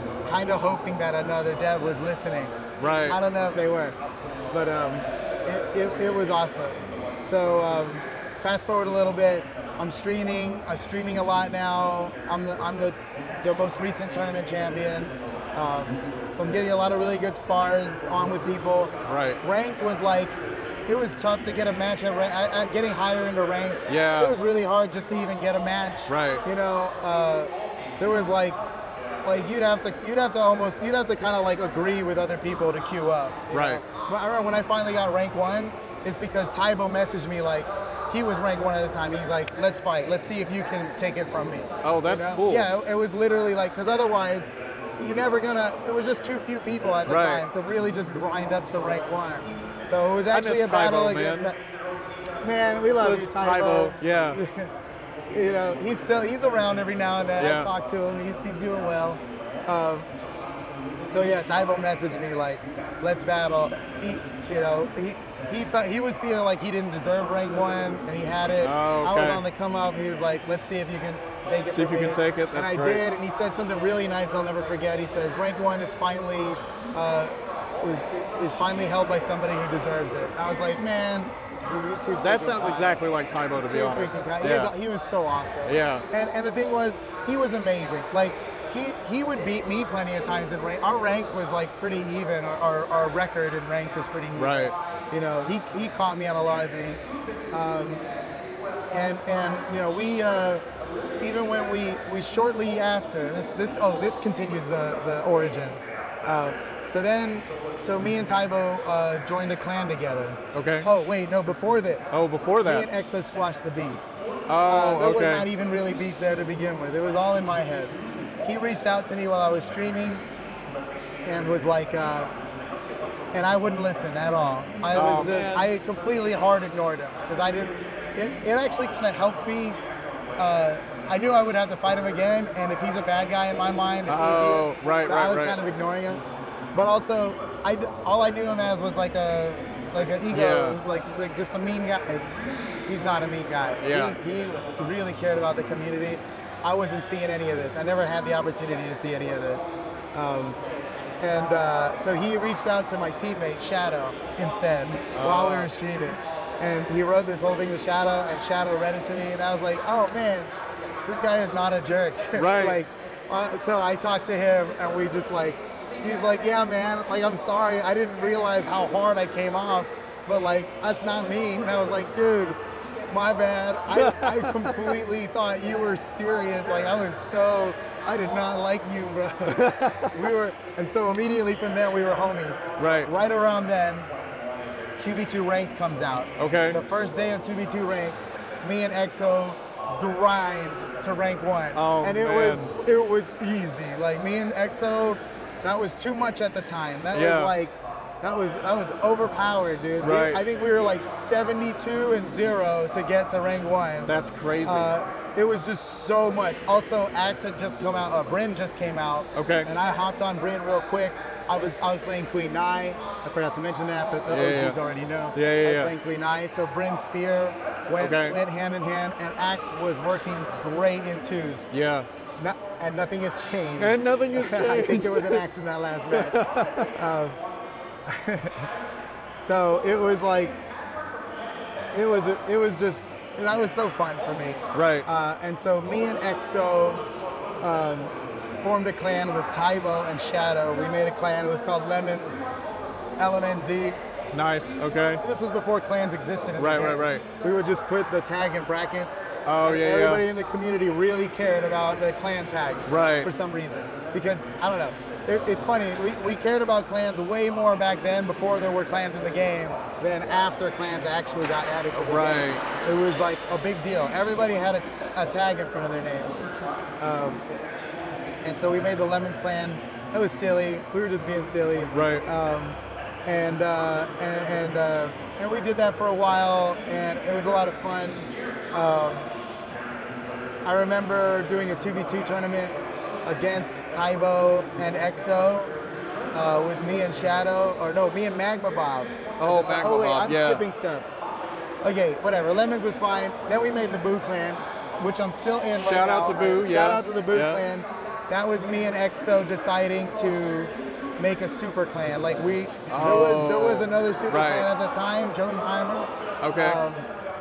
kind of hoping that another dev was listening. Right. I don't know if they were, but um, it, it, it was awesome. So um, fast forward a little bit. I'm streaming. I'm streaming a lot now. I'm the, I'm the, the most recent tournament champion. Um, so I'm getting a lot of really good spars on with people. Right. Ranked was like, it was tough to get a match at, rank, at, at getting higher into ranked. Yeah. It was really hard just to even get a match. Right. You know, uh, there was like, like you'd have to, you'd have to almost, you'd have to kind of like agree with other people to queue up. you Right. know? But I remember when I finally got rank one, it's because Tybo messaged me like, he was rank one at the time. He's like, let's fight. Let's see if you can take it from me. Oh, that's cool. Yeah, it- it was literally like, because otherwise, you're never gonna. It was just too few people at the Right. time to really just grind up to rank one. So it was I actually miss a battle Tybo, against. man. Man, we love This you, Tybo. Tybo, yeah. You know, he's still he's around every now and then. Yeah. I talk to him. He's, he's doing well. Um, so yeah, Tybo messaged me like, "Let's battle." He, you know, he he felt, he was feeling like he didn't deserve rank one, and he had it. Oh, I was okay. on the come up. He was like, "Let's see if you can take it." See if from you can me." take it, and that's I great. did, and he said something really nice. I'll never forget. He says, "Rank one is finally." Uh, is, is finally held by somebody who deserves it. I was like, man, too That freaking sounds hot." exactly like Tybo, to be Super honest. freaking guy. He, Yeah. is- he was so awesome. Yeah. And and the thing was, he was amazing. Like he he would beat me plenty of times in rank. Our rank was like pretty even. Our our, our record in rank was pretty even. Right. You know, he he caught me on a lot of things. Um, and and you know we. Uh, even when we, we shortly after this this oh this continues the the origins, uh, so then so me and Tybo uh, joined a clan together. Okay. Oh wait no before this. Oh, before Me and that. Exo squashed the beef. Oh, There was not okay. even really beef there to begin with. It was all in my head. He reached out to me while I was streaming and was like, uh, and I wouldn't listen at all. I Oh, was, man. just, I completely hard ignored him because I didn't. It, it actually kind of helped me. Uh, I knew I would have to fight him again, and if he's a bad guy in my mind, it's Oh, easier. right, So right, I was right. kind of ignoring him, but also, I d- all I knew him as was like a like an ego, Yeah. like like just a mean guy. He's not a mean guy. Yeah. He, he really cared about the community. I wasn't seeing any of this. I never had the opportunity to see any of this. Um, and uh, so he reached out to my teammate Shadow instead while we were streaming. And he wrote this whole thing to Shadow, and Shadow read it to me, and I was like, oh man, this guy is not a jerk. Right. like, uh, so I talked to him, and we just like, he's like, yeah, man, like I'm sorry, I didn't realize how hard I came off, but like that's not me. And I was like, dude, my bad. I, I completely thought you were serious. Like I was so, I did not like you, bro. we were, and so immediately from then we were homies. Right. Right around then, 2v2 ranked comes out. Okay. The first day of 2v2 ranked, me and EXO grind to rank one. Oh, and it man. was it was easy. Like me and EXO, that was too much at the time. That Yeah. was like that was that was overpowered, dude. We- Right. I think we were like 72 and 0 to get to rank 1. That's crazy. Uh, it was just so much. Also, Axe had just come out. Uh, Bryn just came out. Okay. And I hopped on Bryn real quick. I was I was playing Queen Nye. I forgot to mention that, but the Yeah, yeah, OGs yeah. already know. Yeah, yeah, I was yeah. playing Queen Nye. So Bryn Spear went, Okay. went hand in hand, and Axe was working great in twos. yeah. No, and nothing has changed. And nothing has I think changed. it was an axe in that last match. um, so it was like, it was it was just that was so fun for me. Right. Uh, and so me and EXO um, formed a clan with Tybo and Shadow. We made a clan. It was called Lemons, LMNZ. Nice. Okay. This was before clans existed. In the Right, game. right, We would just put the tag in brackets. Oh, And yeah, yeah. Everybody in the community really cared about the clan tags. Right. For some reason, because I don't know. It, it's funny. We, we cared about clans way more back then, before there were clans in the game, than after clans actually got added to the game. Right. It was like a big deal. Everybody had a, t- a tag in front of their name. Um, and so we made the Lemons clan. It was silly. We were just being silly Right. um, and uh, and and, uh, and we did that for a while, and it was a lot of fun. Um, I remember doing a 2v2 tournament against Tybo and EXO uh, with me and Shadow, or no, me and Magma Bob. Oh, Magma oh wait, Bob, I'm yeah. skipping stuff. Okay, whatever. Lemons was fine. Then we made the Boo Clan, which I'm still in. right Shout out now. to Boo, Shout yeah, out to the Boo yeah. Clan. That was me and EXO deciding to make a super clan. Like we, there was there was Oh, another super right. clan at the time, Jotunheimer. Okay. Um,